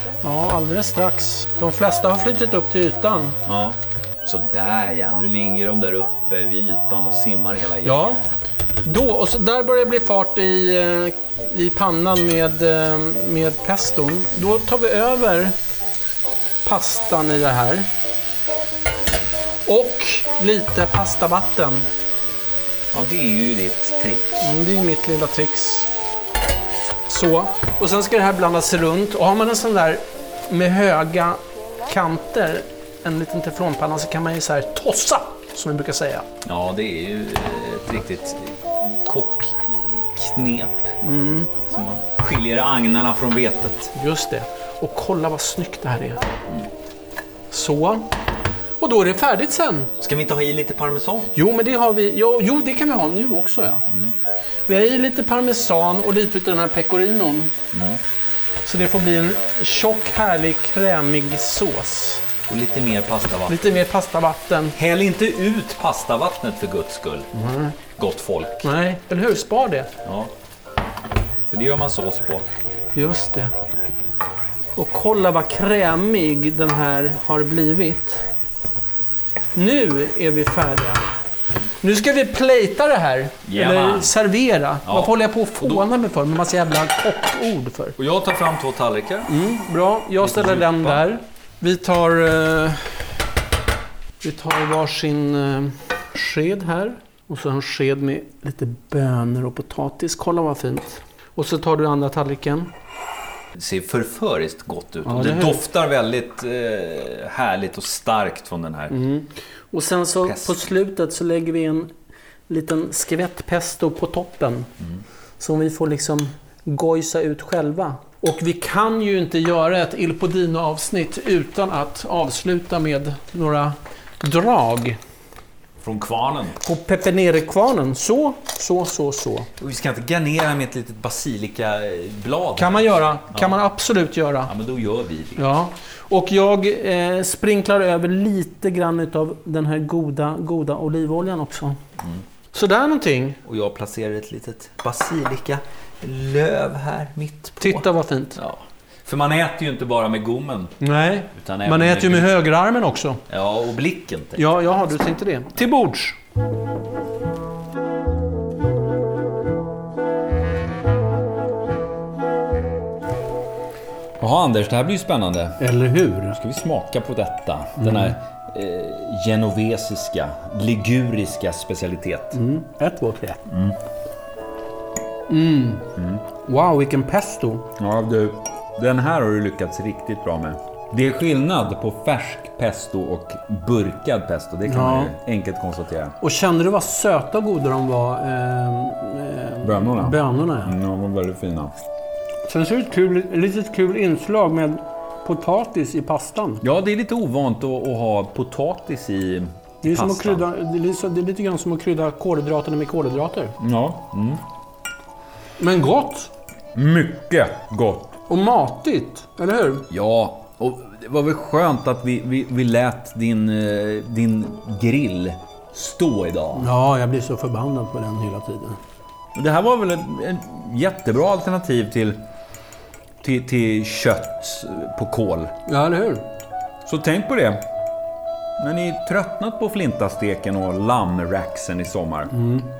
Ja, alldeles strax. De flesta har flyttat upp till ytan. Ja. Så där ja, nu ligger de där uppe vid ytan och simmar hela gänget. Ja. Då, och så där börjar det bli fart i, eh, i pannan med, eh, med peston. Då tar vi över pastan i det här. Och lite pastavatten. ja, det är ju ditt trick. Mm, Det är mitt lilla trix. Så. Och sen ska det här blandas runt. Och har man en sån där med höga kanter, en liten teflonpanna, så kan man ju så här tossa, som vi brukar säga. Ja, det är ju eh, ett riktigt kockknep. Som man skiljer agnarna från vetet. Just det. Och kolla vad snyggt det här är. Så. Och då är det färdigt sen. Ska vi inte ha i lite parmesan? Jo, men det har vi. Jo, jo det kan vi ha nu också. Ja. Vi har i lite parmesan och lite utav den här pecorinon. Mm. Så det får bli en tjock, härlig, krämig sås. Och lite mer pastavatten. Lite mer pastavatten. Häll inte ut pastavattnet för guds skull. Gott folk. Nej, eller hur? Spar det. Ja. För det gör man sås på. Just det. Och kolla vad krämig den här har blivit. Nu är vi färdiga. Nu ska vi plejta det här. Eller Jajamän. servera. Ja. Varför håller jag på att fåna mig för med massa jävla kockord för? Och jag tar fram två tallrikar. Bra, jag ställer den djupa. där. Vi tar... Eh, vi tar varsin eh, sked här. Och så en sked med lite bönor och potatis. Kolla vad fint. Och så tar du andra tallriken. Det ser förföriskt gott ut. Ja, och det, det här- doftar väldigt eh, härligt och starkt från den här. Och sen så Pesto. på slutet så lägger vi en liten skvätt pesto på toppen. Som vi får liksom gojsa ut själva. Och vi kan ju inte göra ett Il Podino avsnitt utan att avsluta med några drag. Från kvarnen. På pepenerkvarnen. Så, så, så, så. Och vi ska inte garnera med ett litet basilikablad. Kan man göra. Kan man absolut göra. Ja, men då gör vi det. Ja. Och jag eh, sprinklar över lite grann utav den här goda, goda olivoljan också. Sådär någonting. Och jag placerar ett litet basilikalöv här mitt på. Titta vad fint. Ja. För man äter ju inte bara med gommen. Nej, Utan även man äter ju med högerarmen också. Ja, och blicken. tänker jag. Ja, jaha, du tänkte det. Till bords! Jaha Anders, det här blir ju spännande. Eller hur? ska vi smaka på detta. Den här eh, genovesiska, liguriska specialitet. Ett, två, tre. Mm. Wow, vilken pesto! Ja du, den här har du lyckats riktigt bra med. Det är skillnad på färsk pesto och burkad pesto. Det kan Ja. man ju enkelt konstatera. Och kände du vad söta och goda de var, eh, eh, Bönorna. bönorna? Mm, de var väldigt fina. Sen så är det ett kul, litet kul inslag med potatis i pastan. Ja, det är lite ovant att, att ha potatis i Det är, som att pastan. krydda, det, är, lite- det är lite grann som att krydda kolhydraterna med kolhydrater. Ja, mm. Men gott! mycket gott. Och matigt, eller hur? Ja, och det var väl skönt att vi, vi, vi lät din, eh, din grill stå idag. Ja, jag blir så förbannad på den hela tiden. Det här var väl en- en jättebra alternativ till, till, till kött på kol. Ja, eller hur? Så tänk på det. När ni tröttnat på flintasteken och lammracksen i sommar. Mm.